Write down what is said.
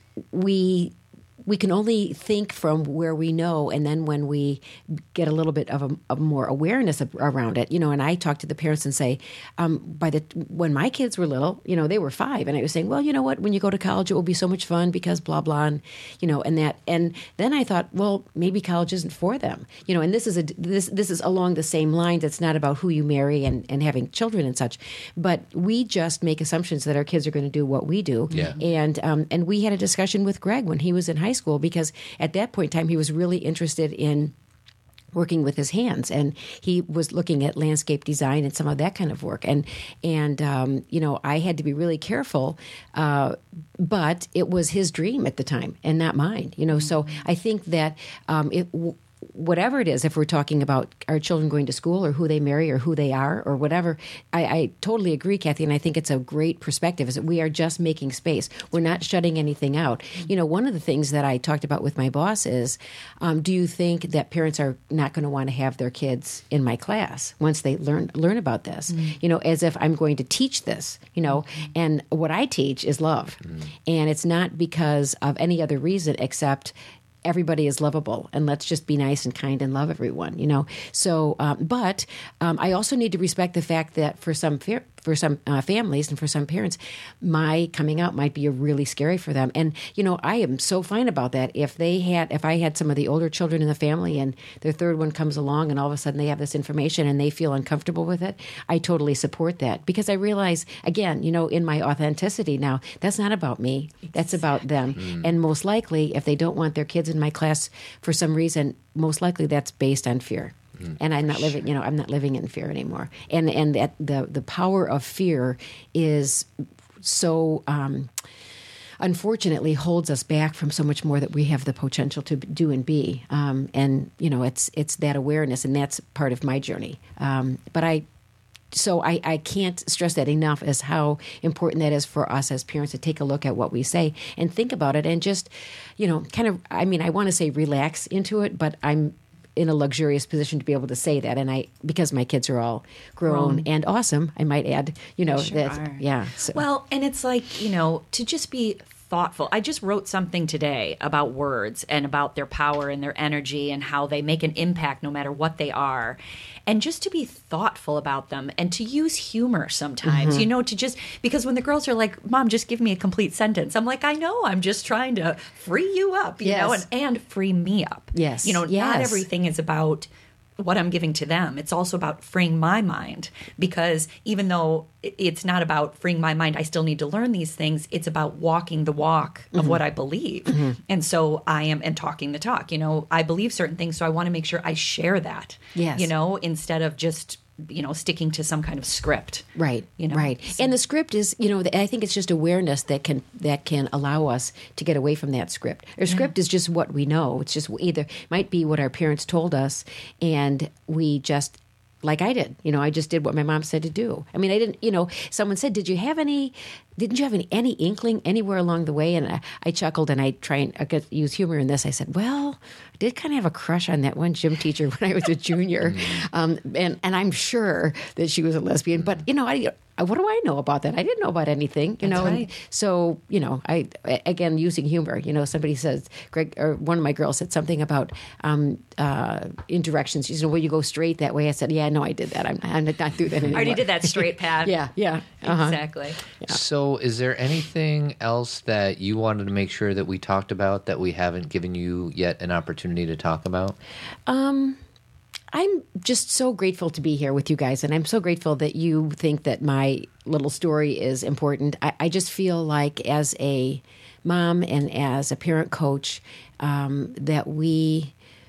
we we can only think from where we know, and then when we get a little bit of a of more awareness of, around it, you know. And I talk to the parents and say, um, by the when my kids were little, you know, they were five, and I was saying, well, you know what, when you go to college, it will be so much fun because blah blah, and you know, and that, and then I thought, well, maybe college isn't for them, you know. And this is a this this is along the same lines. It's not about who you marry and and having children and such, but we just make assumptions that our kids are going to do what we do, Yeah. and um, and we had a discussion with Greg when he was in high school because at that point in time he was really interested in working with his hands. And he was looking at landscape design and some of that kind of work. And and um, you know I had to be really careful uh, but it was his dream at the time and not mine you know. So I think that um, it w- whatever it is if we're talking about our children going to school or who they marry or who they are or whatever I, I totally agree Cathy and I think it's a great perspective is that we are just making space. We're not shutting anything out. You know one of the things that I talked about with my boss is um, do you think that parents are not going to want to have their kids in my class once they learn learn about this? Mm. You know as if I'm going to teach this you know? Mm-hmm. And what I teach is love. Mm. And it's not because of any other reason except everybody is lovable and let's just be nice and kind and love everyone you know? So um, but um, i also need to respect the fact that for some fa- for some uh, families and for some parents my coming out might be really scary for them. And you know i am so fine about that. If they had if i had some of the older children in the family and their third one comes along and all of a sudden they have this information and they feel uncomfortable with it i totally support that. Because i realize again you know in my authenticity now that's not about me. That's about them. And most likely if they don't want their kids in my class for some reason most likely that's based on fear and i'm not living you know i'm not living in fear anymore. And and that the the power of fear is so um unfortunately holds us back from so much more that we have the potential to do and be. Um, and you know it's it's that awareness and that's part of my journey. Um, but i so I, I can't stress that enough as how important that is for us as parents to take a look at what we say and think about it and just you know kind of i mean i want to say relax into it but i'm in a luxurious position to be able to say that. And i because my kids are all grown, and awesome i might add you know sure that yeah so, Well, and it's like, you know, to just be thoughtful. I just wrote something today about words and about their power and their energy and how they make an impact no matter what they are. And just to be thoughtful about them and to use humor sometimes, Mm-hmm. you know, to just because when the girls are like, Mom, just give me a complete sentence. I'm like, I know, I'm just trying to free you up, you know, and, and free me up. Yes, You know, not everything is about what I'm giving to them. It's also about freeing my mind because even though it's not about freeing my mind, I still need to learn these things. It's about walking the walk Mm-hmm. of what I believe. And so I am, and talking the talk. You know, I believe certain things, so I want to make sure I share that. Yes. You know, instead of just, you know, sticking to some kind of script. Right, You know, right, so- and the script is, you know, I think it's just awareness that can that can allow us to get away from that script. Our script is just what we know. It's just either might be what our parents told us, and we just like I did. You know, I just did what my mom said to do. I mean, I didn't. You know, someone said, "Did you have any didn't you have any, any inkling anywhere along the way? And I, I chuckled and I try and I could use humor in this. I said, well, I did kind of have a crush on that one gym teacher when I was a junior. um, and, and I'm sure that she was a lesbian, but you know, I, what do I know about that? I didn't know about anything, you know. right. And so, you know, I again using humor. You know, somebody says, Greg, or one of my girls said something about um, uh, in directions. She said, "Well, you go straight that way." I said, "Yeah, no, I did that. I'm, I'm not do that anymore." I already did that straight, path. yeah, yeah, uh-huh. Exactly. So, is there anything else that you wanted to make sure that we talked about that we haven't given you yet an opportunity to talk about? I'm just so grateful to be here with you guys, and I'm so grateful that you think that my little story is important. I, I just feel like, as a mom and as a parent coach, um, that we